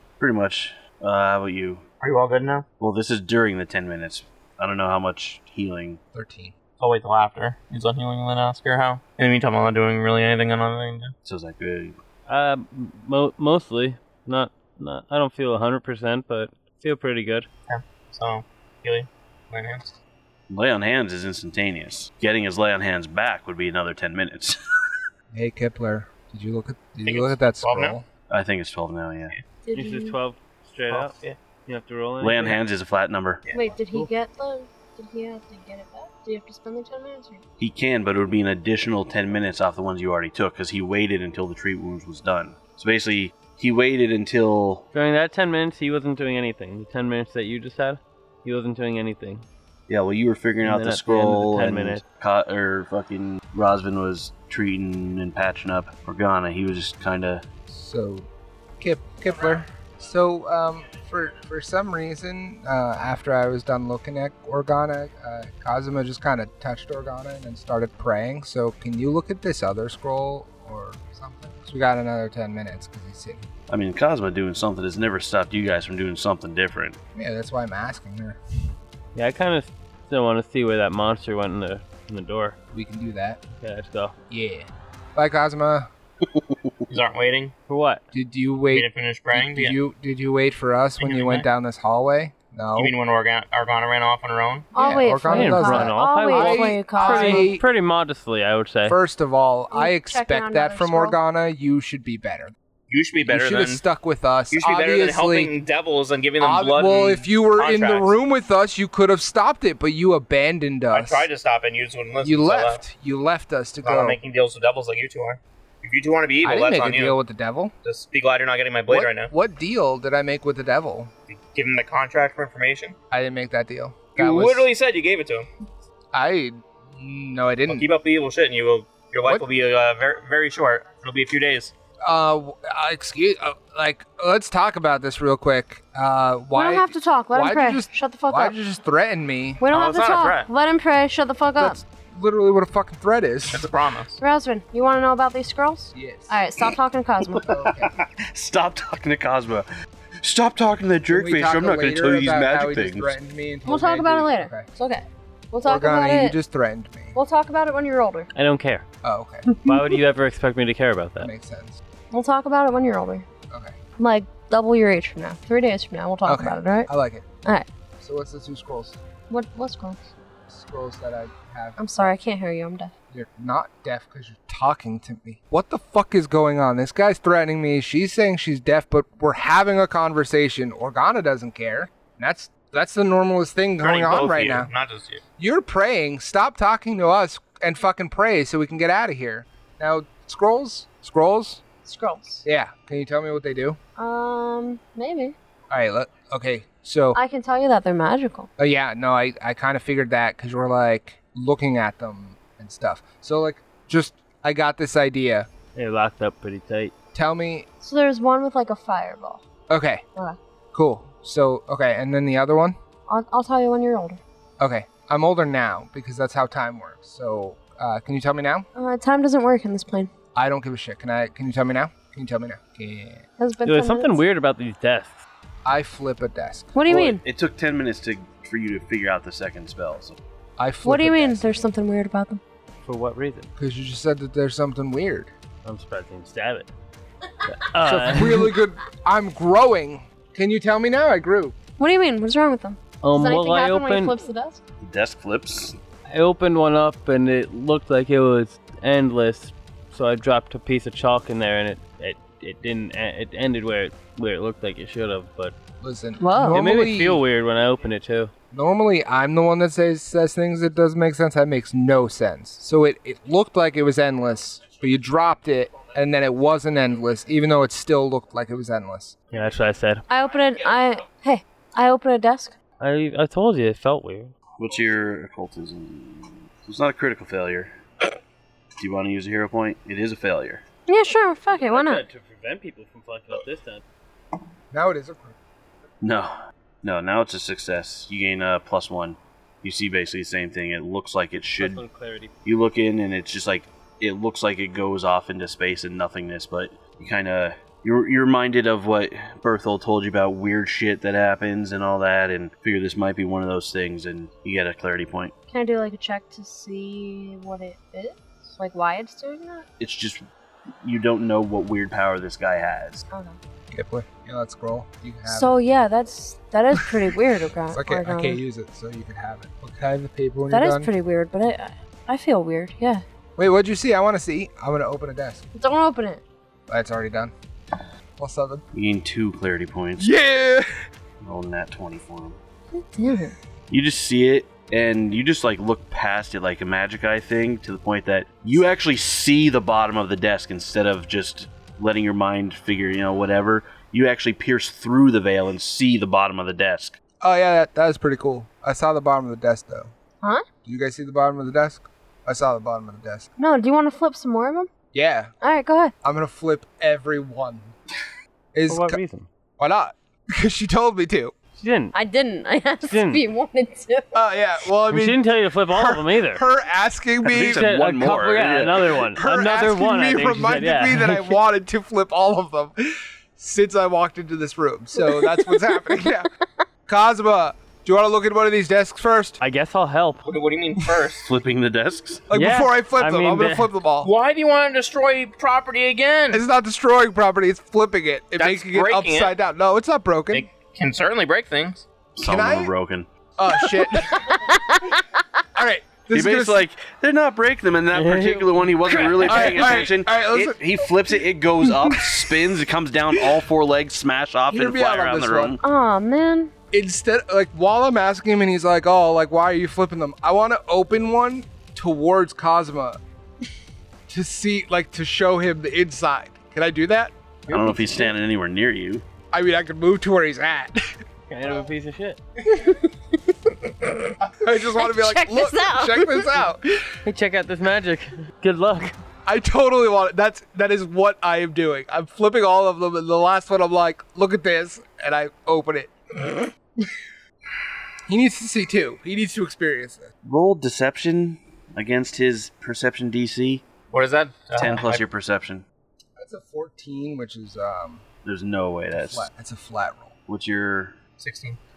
Pretty much. Uh, how about you? Are you all good now? Well, this is during the 10 minutes. I don't know how much healing. 13. I'll wait till after. He's on healing and then ask her how. In the meantime, I'm not doing really anything on anything. So is that good? Uh, m- mo- mostly. Not, not. I don't feel 100%, but feel pretty good. So, healing, enhanced. Lay on hands is instantaneous. Getting his lay on hands back would be another 10 minutes. Hey Kipler, did you look at did Think you look it's at that 12 now? scroll? I think it's 12 now, yeah. Did This is he- 12 straight up. Yeah. You have to roll in. Lay on hands is a flat number. Wait, did he get the? Did he have to get it back? Do you have to spend the ten minutes? Or? He can, but it would be an additional 10 minutes off the ones you already took because he waited until the treat wounds was done. So basically, he waited until. During that 10 minutes, he wasn't doing anything. The 10 minutes that you just had, he wasn't doing anything. Yeah, well, you were figuring And out then the at the end of the scroll 10 and minute- Ka- or fucking Rosvin was treating and patching up Organa. He was just kind of. So, Kip Kipler. So, um, for for some reason, uh, after I was done looking at Organa, uh, Kazuma just kind of touched Organa and then started praying. So, can you look at this other scroll or something? 'Cause we got another ten minutes because he's sitting. I mean, Cosmo doing something has never stopped you guys from doing something different. Yeah, that's why I'm asking her. Yeah, I kind of still want to see where that monster went in the in the door. We can do that. Yeah, let's go. Yeah. Bye, Kazuma. These aren't waiting. For what? Did you Wait wait? to finish praying. Did, Yeah. you did you wait for us when Can you you read went that? down this hallway? No. You mean when Organ- Argana ran off on her own? I'll Yeah, wait or for Connor you. does Connor. that. I'll I- wait for you, Connor. Pretty, pretty modestly, I would say. First of all, You I check expect on that another from scroll. Organa. You should be better. You should be better you should than. have stuck with us. you should be better than Obviously- helping devils and giving them ob- blood. well, and if you were in the contracts. room with us, you could have stopped it, but you abandoned I us. tried to stop it, and you just wouldn't listen. you so, uh, left. You left us to I'm not go. making deals with devils like you two are. If you two want to be evil, I didn't that's make on a you. deal with the devil. Just be glad you're not getting my blade what, right now. what deal did I make with the devil? Give him the contract for information. I didn't make that deal. That You was, literally said you gave it to him. I. No, I Well, didn't. keep up the evil shit, and you will. Your life What? will be uh, very, very short. It'll be a few days. Uh, w- uh, excuse. Uh, like, let's talk about this real quick. Uh, We why? don't have to talk. Let why'd him pray. you just- Shut the fuck why'd up. you just threaten me? We don't No, have it's to not a talk. threat. Let him pray. Shut the fuck up. That's literally what a fucking threat is. That's a promise. Rosvin, you want to know about these scrolls? yes. All right, stop talking to Cosmo. Okay. Stop talking to Cosmo. Stop talking to that Can jerk we face. talk I'm not going to later tell you these about how he magic just things. threatened me and we'll told me talk I about it do- later. Okay. It's okay. We'll talk Organa, about you it. just threatened me. We'll talk about it when you're older. I don't care. Oh, okay. Why would you ever expect me to care about That that? makes sense. We'll talk about it when you're older. Okay. Like double your age from now. Three days from now, we'll talk Okay. about it. All right. I like it. Alright. So what's the two scrolls? What what scrolls? Scrolls that I have. I'm sorry, I can't hear you. I'm deaf. You're not deaf because you're talking to me. What the fuck is going on? This guy's threatening me. She's saying she's deaf, but we're having a conversation. Organa doesn't care. And that's that's the normalest thing going Threatening both on of right you, now. Not just you. You're praying. Stop talking to us and fucking pray so we can get out of here. Now, scrolls, scrolls. Scrolls. Yeah. Can you tell me what they do? Um, maybe. All right. Let, okay. So. I can tell you that they're magical. Oh yeah, no, I, I kind of figured that because we're like looking at them and stuff. So like, just I got this idea. They locked up pretty tight. Tell me, So there's one with like a fireball. okay, Okay. cool. So okay, and then the other one. I'll, I'll tell you when you're older. Okay, I'm older now because that's how time works. So uh, can you tell me now? Uh, time doesn't work in this plane. I don't give a shit. Can I? Can you tell me now? Can you tell me now? Yeah. Has been Dude, there's 10 something minutes. weird about these desks. I flip a desk. What do you Well, mean? It took 10 minutes to for you to figure out the second spell. So I flip. What do you a mean? desk. There's something weird about them. For what reason? Because you just said that there's something weird. I'm surprised they didn't stab it. So Uh, really good. I'm growing. Can you tell me now? I grew. What do you mean? What's wrong with them? um, Does anything well, I happen when he opened, flips the desk? the desk flips. I opened one up and it looked like it was endless. So I dropped a piece of chalk in there and it it, it didn't it ended where it where it looked like it should have, but Listen. Whoa. it made normally- me feel weird when I opened it too. Normally, I'm the one that says says things that doesn't make sense. That makes no sense. So it, it looked like it was endless, but you dropped it, and then it wasn't endless, even though it still looked like it was endless. Yeah, that's what I said. I open it. I hey. I open a desk. I I told you it felt weird. What's your occultism? It's not a critical failure. Do you want to use a hero point? It is a failure. Yeah, sure. Fuck it. Why not? To prevent people from fucking up this time. Now it is a crit. No. No, now it's a success. You gain a plus one. You see basically the same thing. It looks like it should. clarity. You look in and it's just like it looks like it goes off into space and nothingness, but you kind of you're you're reminded of what Berthold told you about weird shit that happens and all that, and figure this might be one of those things, and you get a clarity point. Can I do like a check to see what it is? Like why it's doing that? It's just you don't know what weird power this guy has. Okay. Kipler, you know that scroll? You can have So yeah, that's that is pretty weird, it. Orga- It's okay, I Organa. can't use it, so you can have it. Look, can I have the paper when That you're is done? pretty weird, but I I feel weird. Yeah. Wait, what'd you see? I want to see. I'm gonna open a desk. Don't open it. That's already done. Plus seven. You gain two clarity points. Yeah. Roll that 20 for him. Damn it. You just see it, and you just like look past it like a magic eye thing to the point that you actually see the bottom of the desk instead of just letting your mind figure, you know, whatever. You actually pierce through the veil and see the bottom of the desk. Oh yeah, that, that is pretty cool. I saw the bottom of the desk though. Huh? Do you guys see the bottom of the desk? I saw the bottom of the desk. No, do you want to flip some more of them? Yeah, All right, go ahead. I'm gonna flip every one. Is For what co- reason? why not? Because she told me to. She didn't. I didn't. I asked Didn't. if you wanted to. Oh yeah. Well, I she mean, didn't tell you to flip all of them either. her asking At me, least She I- her said one a couple- more, yeah, yeah. another one. another asking one. I me think she said, reminded yeah. me that I wanted to flip all of them since I walked into this room. So that's what's happening now. Cosma, do you want to look at one of these desks first? I guess I'll help. What, do- what do you mean first? Flipping the desks? Like Yeah, before I flip I them, mean, I'm gonna the- flip them all. Why do you want to destroy property again? It's not destroying property; it's flipping it. It's That's making it breaking it. upside down. No, it's not broken. It can certainly break things. Some Can of them I- are broken. Oh shit! all right, He this is basically gonna... like they're not breaking them, and that particular one he wasn't really All right, paying all right, attention. all right, It- listen. he flips it, it goes up, spins, it comes down, all four legs smash off Hear and me fly out on around the this room. one. Aw, man. instead like while I'm asking him and he's like, "Oh, like why are you flipping them?" I want to open one towards Cosma to see like to show him the inside. Can I do that? I don't know if he's standing anywhere near you. I mean, I could move to where he's at. Kind of a piece of shit. I just want to be like, Check "Look, this out." check this out." Hey, check out this magic. Good luck. I totally want it. That's that is what I am doing. I'm flipping all of them, and the last one, I'm like, "Look at this," and I open it. he needs to see too. He needs to experience this. Roll deception against his perception DC. What is that? Uh, Ten plus I- your perception. That's a 14, which is um, There's no way that's flat. That's a flat roll. what's your. 16.